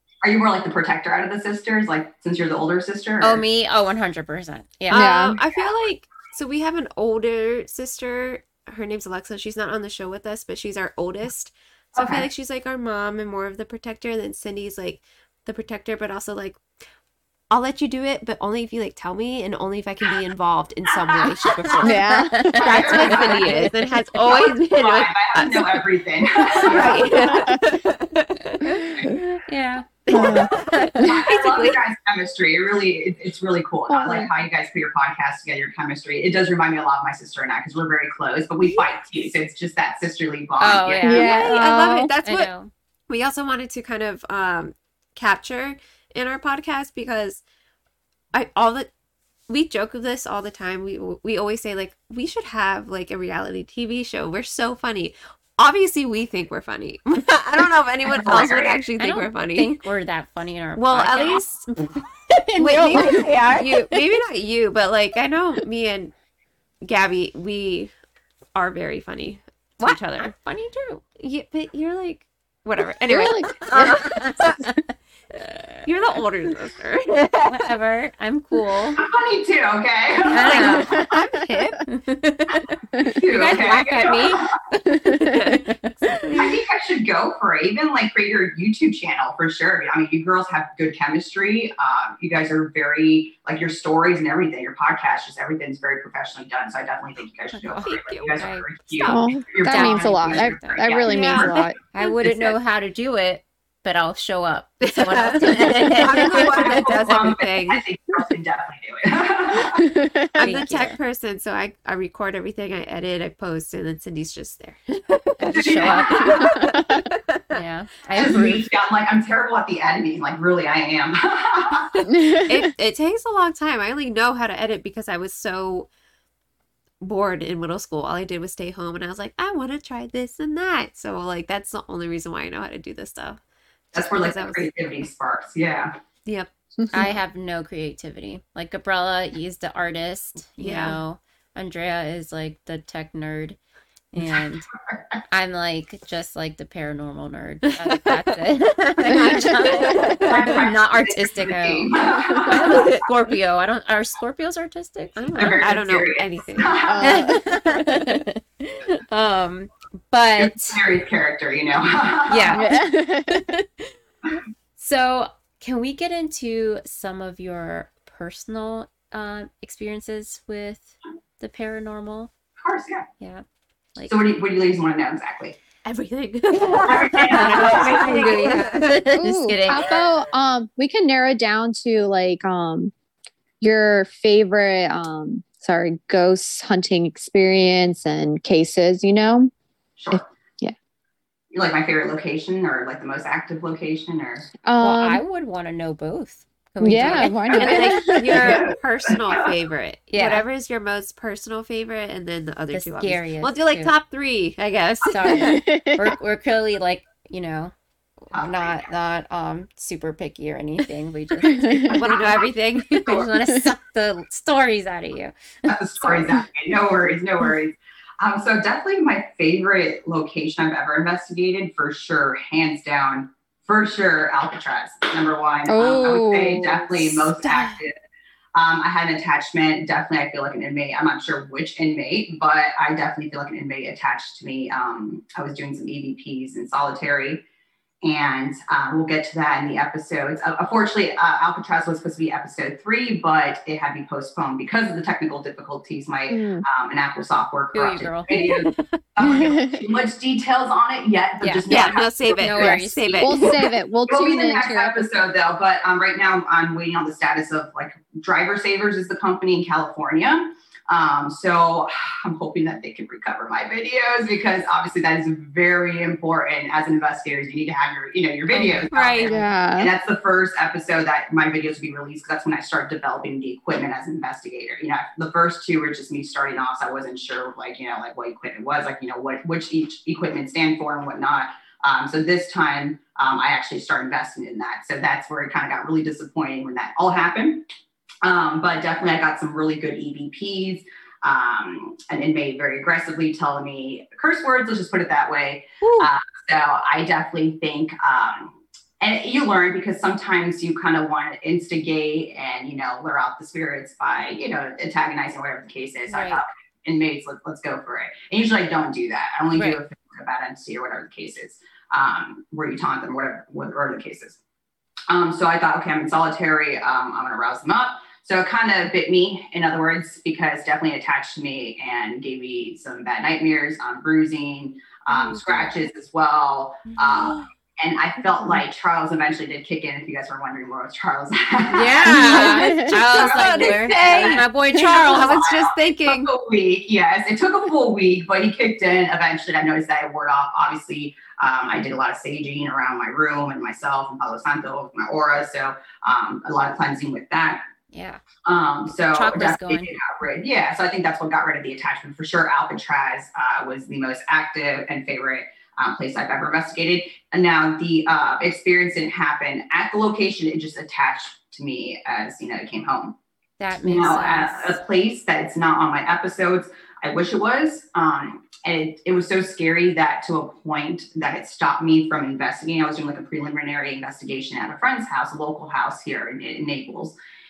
Are you more like the protector out of the sisters, like since you're the older sister? Oh, me? Oh, 100%. Yeah. Yeah. Um, I feel like so we have an older sister. Her name's Alexa. She's not on the show with us, but she's our oldest. So I feel like she's like our mom and more of the protector. And then Cindy's like the protector, but also like I'll let you do it, but only if you like tell me and only if I can be involved in some way, shape, or form. Yeah. That's what Cindy is and has always been with Five. I have to know everything. right. yeah. I love Basically. you guys' chemistry. It really, it, it's really cool. I like how you guys put your podcast together, your chemistry. It does remind me a lot of my sister and I because we're very close, but we fight too. So it's just that sisterly bond. Oh, yeah. Yeah, I love it. That's I what know. we also wanted to kind of um capture in our podcast because I all the we joke of this all the time. We we always say like we should have like a reality TV show. We're so funny. Obviously, we think we're funny. I don't know if anyone else would actually think we're funny. think we're that funny in our well, at least wait, maybe life, we are. you, maybe not you, but like I know me and Gabby, we are very funny to What? each other. I'm funny too. Yeah, but you're like whatever. Anyway, like, um, you're the older sister. Whatever. I'm cool. I'm funny too, okay? I I'm hip. Too, You guys okay? laugh at me. I think I should go for it. Even like create your YouTube channel for sure. I mean, you girls have good chemistry. Um, you guys are very like your stories and everything. Your podcast, just everything's very professionally done. So I definitely think you guys should go for it. Like, you. you guys are Right. very cute. oh, that down. means a lot. I, that really Yeah. means a lot. I wouldn't know how to do it, but I'll show up. Someone else I'm the one that it. does everything. I think girls definitely do it. I'm the tech you. person, so I, I record everything, I edit, I post, and then Cindy's just there. I just show up. Yeah, I As approve. me, I'm like, I'm terrible at the editing. Like, really, I am. It, it takes a long time. I only know how to edit because I was so bored in middle school. All I did was stay home, and I was like, I want to try this and that. So like that's the only reason why I know how to do this stuff. That's where like that I was- creativity sparks. Yeah. Yep. I have no creativity. Like Gabriella is the artist, you Yeah. know. Andrea is like the tech nerd. and I'm like just like the paranormal nerd. That- That's it. I'm not artistic. I'm a Scorpio. I don't. Are Scorpios artistic? I don't know, I don't know anything. Uh, um, but Series character, you know. Yeah. so can we get into some of your personal uh, experiences with the paranormal? Of course, yeah. Yeah, like So what do you, what do you ladies want to know exactly? Everything. Just kidding. How about um we can narrow down to like um your favorite um sorry ghost hunting experience and cases, you know? Sure. yeah. You like my favorite location or like the most active location or Well, Um I would want to know both. Can we do yeah, it? why And not? like your personal favorite. Yeah. Whatever is your most personal favorite, and then the other The two. scariest, We'll do like too. top three, I guess. Sorry. we're we're clearly like you know Top not not um super picky or anything. We just I want to know everything. we just want to suck the stories out of you. That's the stories out there. No worries, no worries. Um, so definitely my favorite location I've ever investigated for sure, hands down, for sure, Alcatraz, number one. Um, I would say Oh, definitely most stop. active. Um, I had an attachment. Definitely, I feel like an inmate. I'm not sure which inmate, but I definitely feel like an inmate attached to me. Um, I was doing some EVPs in solitary, and uh, we'll get to that in the episodes. Uh, unfortunately, uh, Alcatraz was supposed to be episode three, but it had to be postponed because of the technical difficulties. My Mm. um, and Apple software Feel you, corrupted videos. I don't too much details on it yet, but Yeah. just yeah, know no, save it. No Yes, worries. Save it. We'll save it. We'll do it will be the into next episode. episode though. But um, right now I'm waiting on the status of like DriveSavers is the company in California. Um, so I'm hoping that they can recover my videos because obviously that is very important as an investigator. You need to have your, you know, your videos. out Right. Yeah. And that's the first episode that my videos will be released because that's when I started developing the equipment as an investigator. You know, the first two were just me starting off, so I wasn't sure, like, you know, like what equipment was, like, you know, what which each equipment stand for and whatnot. Um, so this time, um, I actually started investing in that. So that's where it kind of got really disappointing when that all happened. Um, but definitely, I got some really good EVPs. Um, an inmate very aggressively telling me curse words. Let's just put it that way. Uh, so I definitely think, um, and you learn because sometimes you kind of want to instigate and you know lure out the spirits by you know antagonizing whatever the case is. So I thought inmates, let, let's go for it. And usually I don't do that. I only Right. do it if it's a bad entity or whatever the case is, um, where you taunt them, whatever, whatever the case is. Um, so I thought, okay, I'm in solitary. Um, I'm gonna rouse them up. So it kind of bit me, in other words, because definitely attached to me and gave me some bad nightmares, um, bruising, um, Mhm. scratches as well. Um, and I Mm-hmm. felt like Charles eventually did kick in. If you guys were wondering where was Charles, Yeah, I was like, where? my boy Charles. I Charles? was just It thinking. took a week, yes. It took a full week, but he kicked in eventually. I noticed that it wore off. Obviously, um, I did a lot of saging around my room and myself and Palo Santo with my aura. So um, a lot of cleansing with that. Yeah, Um, so going. got rid. Yeah, so I think that's what got rid of the attachment for sure. Alcatraz uh, was the most active and favorite um, place I've ever investigated. And now the uh, experience didn't happen at the location; it just attached to me as you know it came home. that makes Now sense. at a place that it's not on my episodes. I wish it was. Um, and it, it was so scary that to a point that it stopped me from investigating. I was doing like a preliminary investigation at a friend's house, a local house here in, in Naples.